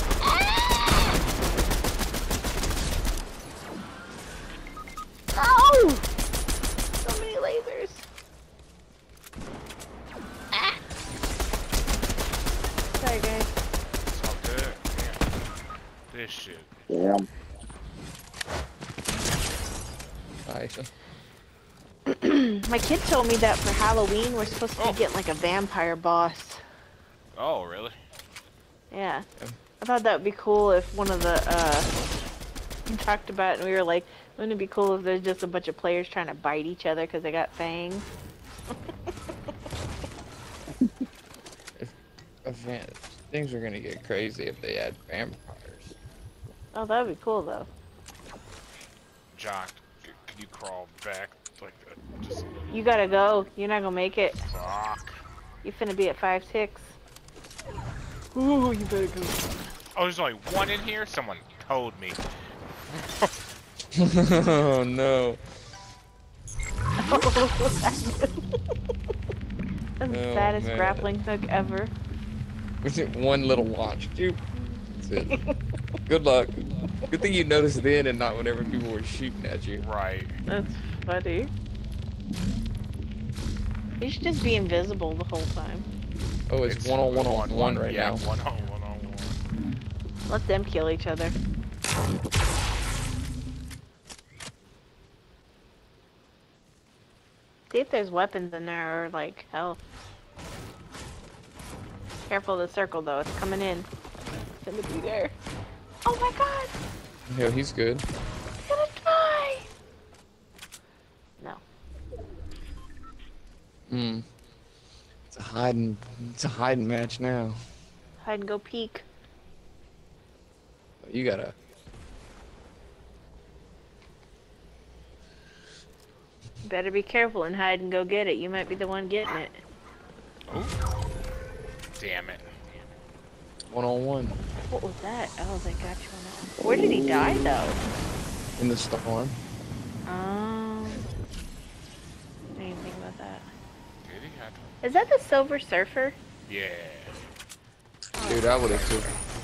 Oh! So many lasers. Ah! Sorry, guys. It's all good. Man. This shit. Damn. Aisha. My kid told me that for Halloween we're supposed to Oh. be getting like a vampire boss. Oh, really? Yeah. Yeah. I thought that would be cool if one of the, uh, we talked about it and we were like, wouldn't it be cool if there's just a bunch of players trying to bite each other because they got fangs? Event. Things are gonna get crazy if they add vampires. Oh, that would be cool though. John, c- can you crawl back? Like, uh, just You gotta go. You're not gonna make it. fuck. You finna be at five six. Ooh, you better go. Oh, there's only one in here? Someone told me. oh no. That's the Oh, saddest man. grappling hook ever. Was it one little launch? Doop. That's it. Good luck. Good thing you noticed then and not whenever people were shooting at you. Right. That's funny. You should just be invisible the whole time. Oh, it's, one on one on one right yeah, now. one on one on one. Let them kill each other. See if there's weapons in there or like health. Careful of the circle though, it's coming in. It's gonna be there. Oh my god! Yeah, he's good. It's gonna die! No. Hmm. It's a hiding. It's a hiding match now. Hide and go peek. You gotta. Better be careful and hide and go get it. You might be the one getting it. Oh. Damn it. One on one What was that? Oh, they got you on that. Where did he die though? in the storm. Um, I didn't think about that. Did Is that the Silver Surfer? Yeah. Dude, I would have took.